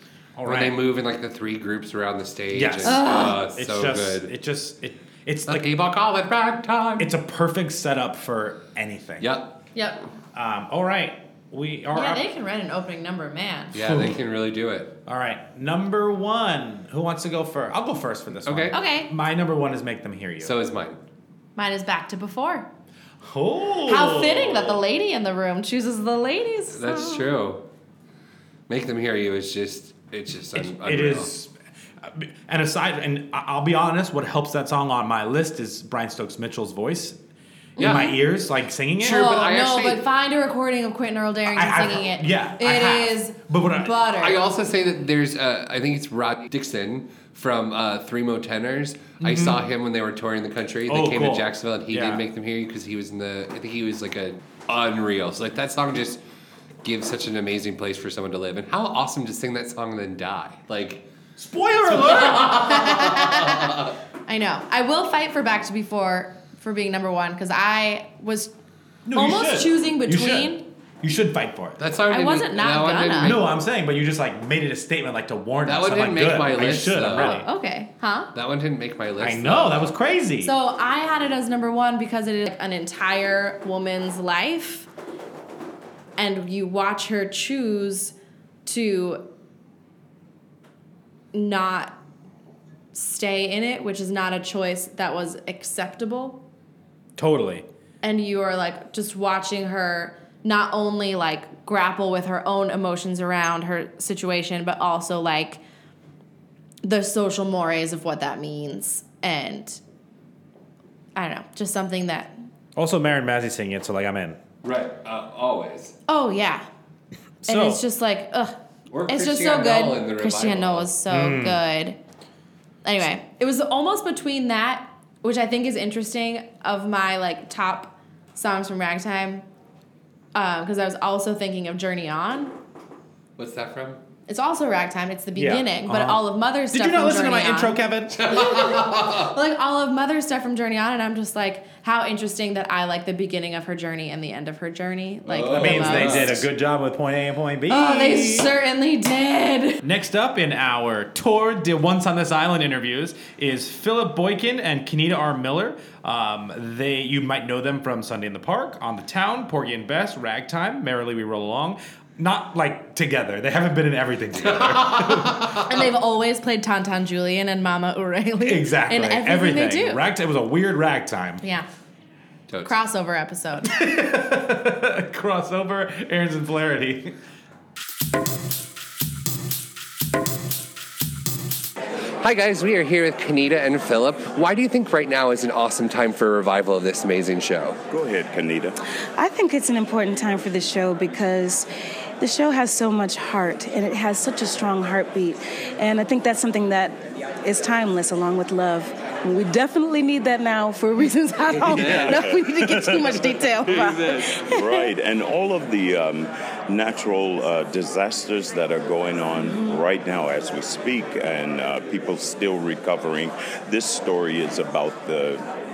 all When right they move in like the three groups around the stage. yes And, oh, it's, so just good. it just it it's Let like people call it ragtime it's a perfect setup for anything yep Yep. um all right we are Yeah, up- they can write an opening number, man. Yeah, they can really do it. all right number one who wants to go first i'll go first for this Okay. one Okay. my number one is make them hear you so is mine Mine is back to before. oh How fitting that the lady in the room chooses the ladies. That's true. Make them hear you is just it's just un- unreal. It is. And aside, and I- I'll be honest, what helps that song on my list is Brian Stokes Mitchell's voice Yeah. in my ears, like singing it. oh, no, but find a recording of Quentin Earl Darrington I- I- singing it. yeah, it I have. is But what butter. I also say that there's uh, I think it's Rod Dixon from uh, Three Mo Tenors. I Mhm. saw him when they were touring the country. They Oh, came cool. to Jacksonville and he Yeah. did make them hear you because he was in the I think he was like a unreal. So like that song just gives such an amazing place for someone to live. And how awesome to sing that song and then die. Like Spoiler alert! I know. I will fight for Back to Before for being number one because I was No, you should. almost choosing You should. between. You should fight for it. That's I already- wasn't not that one gonna. didn't make- No, I'm saying, but you just like made it a statement, like to warn That us. one I'm didn't like, make good, my I list, should. I'm though. ready. Okay, huh? That one didn't make my list. I know that was crazy. So I had it as number one because it is like an entire woman's life, and you watch her choose to not stay in it, which is not a choice that was acceptable. totally. and you are like just watching her not only like grapple with her own emotions around her situation but also like the social mores of what that means and i don't know just something that Also, Marin Mazzy singing it, so like I'm in. Right. Uh, always. oh yeah So- and it's just like ugh Or it's just so Christiane Noll in the good revival. christian Noll is so Hmm. Mm. good anyway it was almost between that which i think is interesting of my like top songs from um, ragtime because i was also thinking of journey on What's that from? It's also ragtime. It's the Yeah. beginning, but Uh-huh. all of Mother's Did stuff. you not from listen to my Journey On- intro, Kevin? like all of Mother's stuff from Journey On, and I'm just like, how interesting that I like the beginning of her journey and the end of her journey. Like that the means they most. did a good job with point A and point B. Oh, they certainly did. Next up in our Tour de Once on This Island interviews is Philip Boykin and Kenita R. Miller. Um, they you might know them from Sunday in the Park, On the Town, Porgy and Bess, Ragtime, Merrily We Roll Along. Not like together. They haven't been in everything together. and they've always played Tauntaun Julian and Mama O'Reilly. exactly. In everything, they do. Ragtime it was a weird ragtime. yeah. Crossover episode. Crossover, Aaron's and Flaherty. Hi, guys. We are here with Kanita and Philip. Why do you think right now is an awesome time for a revival of this amazing show? Go ahead, Kanita. I think it's an important time for the show because the show has so much heart and it has such a strong heartbeat. And I think that's something that is timeless along with love. And we definitely need that now for reasons I don't know. We need to get too much detail about. right, and all of the um, natural uh, disasters that are going on right now as we speak, and uh, people still recovering. This story is about the